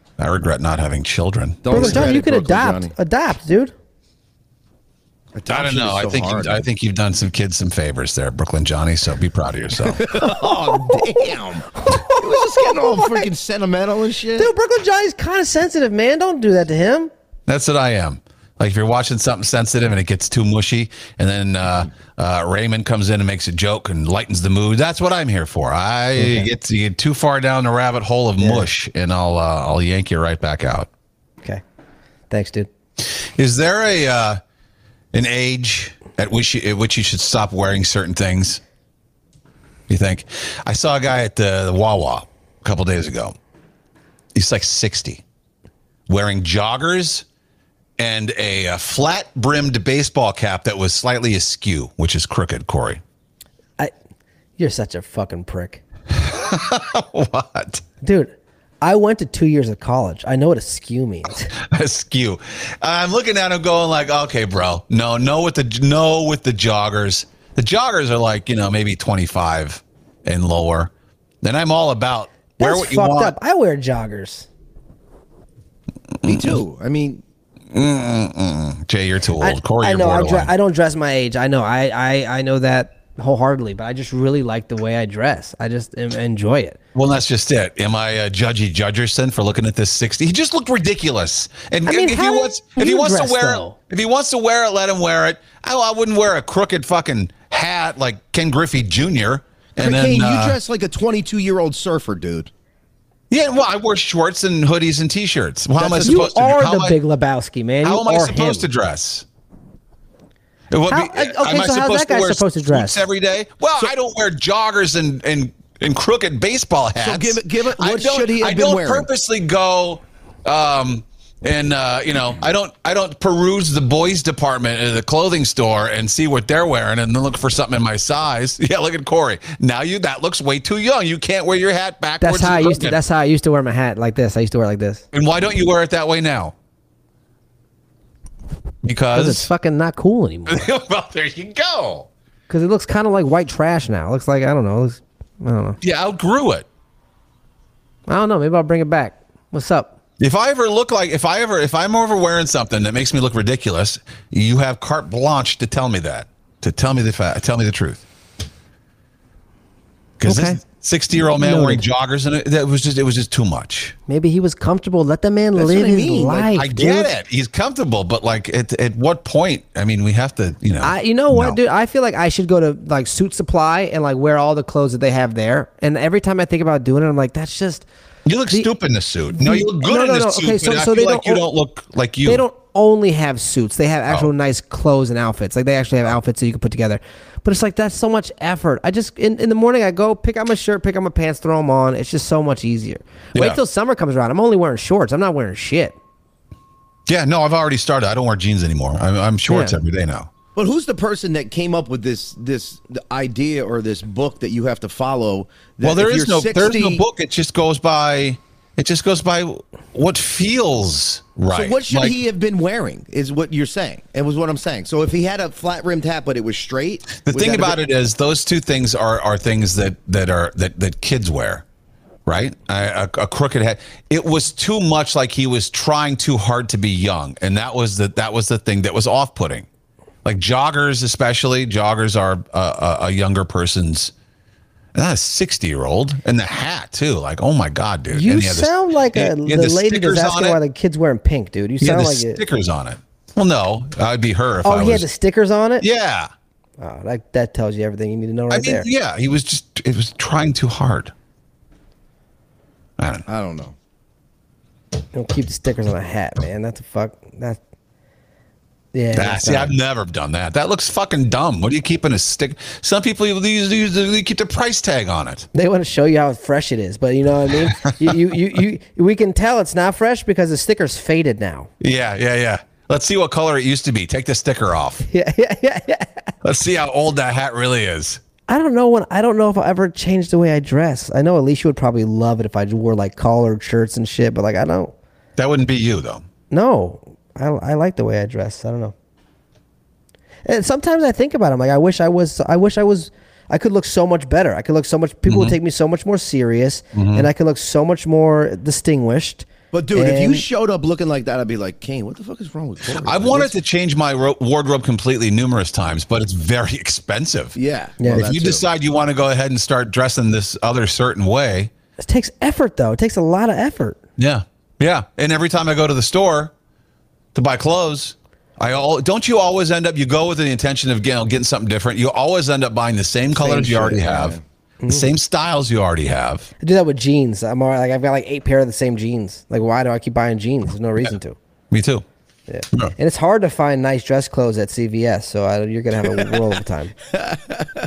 I regret not having children. Don't Brooklyn regret Johnny, it, you could Brooklyn adopt. Johnny. Adopt, dude. I don't Adoption know. is I so think hard. you, I think you've done some kids some favors there, Brooklyn Johnny. So be proud of yourself. Oh damn! it was just getting all freaking sentimental and shit. Dude, Brooklyn Johnny's kind of sensitive, man. Don't do that to him. That's what I am. Like if you're watching something sensitive and it gets too mushy, and then uh, uh, Raymond comes in and makes a joke and lightens the mood. That's what I'm here for. I get you get too far down the rabbit hole of mush, and I'll uh, I'll yank you right back out. Okay. Thanks, dude. Is there a uh, an age at which you, at which you should stop wearing certain things? You think? I saw a guy at the, the Wawa a couple days ago. He's like sixty, wearing joggers and a, uh flat brimmed baseball cap that was slightly askew, which is crooked. Corey, I, you're such a fucking prick. what? Dude, I went to two years of college. I know what a skew means. askew. I'm looking at him going like, okay, bro, no, no with the no with the joggers. The joggers are like you know maybe 25 and lower. Then I'm all about wear That's what you fucked want. up. I wear joggers. Me too. I mean, Jay, you're too old. I, Corey, I you're know. I'm dre- borderline. I don't dress my age. I know. I, I, I know that wholeheartedly, but I just really like the way I dress. I just em- enjoy it. well, that's just it. Am I a judgy Judgerson for looking at this 60? He just looked ridiculous. And I mean, if he how wants, are if he you wants to dressed, wear though? it, if he wants to wear it, let him wear it. I, I wouldn't wear a crooked fucking hat like Ken Griffey Jr. And then Kane, uh, you dress like a 22 year old surfer, dude. Yeah, well, I wore shorts and hoodies and t-shirts. Well, how am I That's- You supposed to? are how the am I- Big Lebowski, man. How You am I are supposed him. to dress? It would How- uh, okay, so how's that guy supposed to suits dress? every day? Well, I don't wear joggers and and and crooked baseball hats. give it- give it- I what don't- should he have I been don't wearing? purposely go. Um, and uh, you know, I don't, I don't peruse the boys' department at the clothing store and see what they're wearing, and then look for something in my size. Yeah, look at Corey. Now you, that looks way too young. You can't wear your hat backwards. That's how I and used to. crooked. That's how I used to wear my hat like this. I used to wear it like this. And why don't you wear it that way now? Because it's Because fucking not cool anymore. well, there you go. Because it looks kind of like white trash now. It looks like I don't know. it Looks, I don't know. Yeah, outgrew it. I don't know. Maybe I'll bring it back. What's up? If I ever look like, if I ever, if I'm over wearing something that makes me look ridiculous, you have carte blanche to tell me that, to tell me the fact, tell me the truth. Because Okay. this 60 year old man Noted. wearing joggers and it, that was just, it was just too much. Maybe he was comfortable. Let the man That's live what I his mean, like, life. I get dude. it. He's comfortable, but like, at, at what point? I mean, we have to, you know. I, you know what, no. dude? I feel like I should go to like Suit Supply and like wear all the clothes that they have there. And every time I think about doing it, I'm like, that's just You look The- stupid in the suit. No, the- you look good no, in no, the no. suit. Okay, so- but I so they feel like don't- you don't look like you. they don't only have suits. They have actual Oh. nice clothes and outfits. Like they actually have outfits that you can put together. But it's like that's so much effort. I just in, in the morning I go pick out my shirt, pick out my pants, throw them on. It's just so much easier. Yeah. Wait till summer comes around. I'm only wearing shorts. I'm not wearing shit. Yeah, no, I've already started. I don't wear jeans anymore. I'm, I'm shorts Yeah. every day now. But who's the person that came up with this this the idea or this book that you have to follow? that well, there if is you're no there's 60 no book. It just goes by. It just goes by what feels right. So what should Like, he have been wearing? Is what you're saying? It was what I'm saying. So if he had a flat rimmed hat but it was straight, The thing about it is, those two things are are things that that are that that kids wear, right? I- A, a crooked head. It was too much like he was trying too hard to be young, and that was the that was the thing that was off putting. Like joggers, especially joggers, are a, a, a younger person's. Not a sixty-year-old, and the hat too. Like, oh my god, dude! You And he had this- sound like he- a, he had the lady stickers that's on asking it. why the kid's wearing pink, dude. You He had sound the like it. stickers on it. Well, no, I'd be her if Oh, I he had was. the stickers on it. yeah, Oh, that that tells you everything you need to know right I mean, there. yeah, he was just it was trying too hard. I don't know. I don't know. Don't keep the stickers on a hat, man. That's a fuck. That's yeah. Ah, that's see, not- I've never done that. That looks fucking dumb. What are you keeping a stick? Some people you use, use they keep the price tag on it. They want to show you how fresh it is, but you know what I mean. you, you, you, you, we can tell it's not fresh because the sticker's faded now. Yeah, yeah, yeah. Let's see what color it used to be. Take the sticker off. Yeah, yeah, yeah, yeah. Let's see how old that hat really is. I don't know when. I don't know if I'll ever change the way I dress. I know Alicia would probably love it if I wore like collared shirts and shit, but like I don't. That wouldn't be you though. No, I, I like the way I dress. I don't know. And sometimes I think about it. I'm like, I wish I was. I wish I was. I could look so much better. I could look so much. People would take me so much more serious, and I could look so much more distinguished. But dude, if you And- showed up looking like that, I'd be like, Kane, what the fuck is wrong with Corey? I've Like, wanted what's- to change my ro- wardrobe completely numerous times, but it's very expensive. Yeah. Yeah. Well, if that you too. decide you want to go ahead and start dressing this other certain way, It takes effort, though. It takes a lot of effort. yeah, yeah. And every time I go to the store to buy clothes, I all don't you always end up you go with the intention of getting, getting something different. You always end up buying the same colors you shirt, already yeah. have, the same styles you already have. I do that with jeans. I'm all like I've got like eight pair of the same jeans. Like why do I keep buying jeans? There's no reason to. Me too. Yeah. Yeah. And it's hard to find nice dress clothes at CVS, so I, you're gonna have a world of time.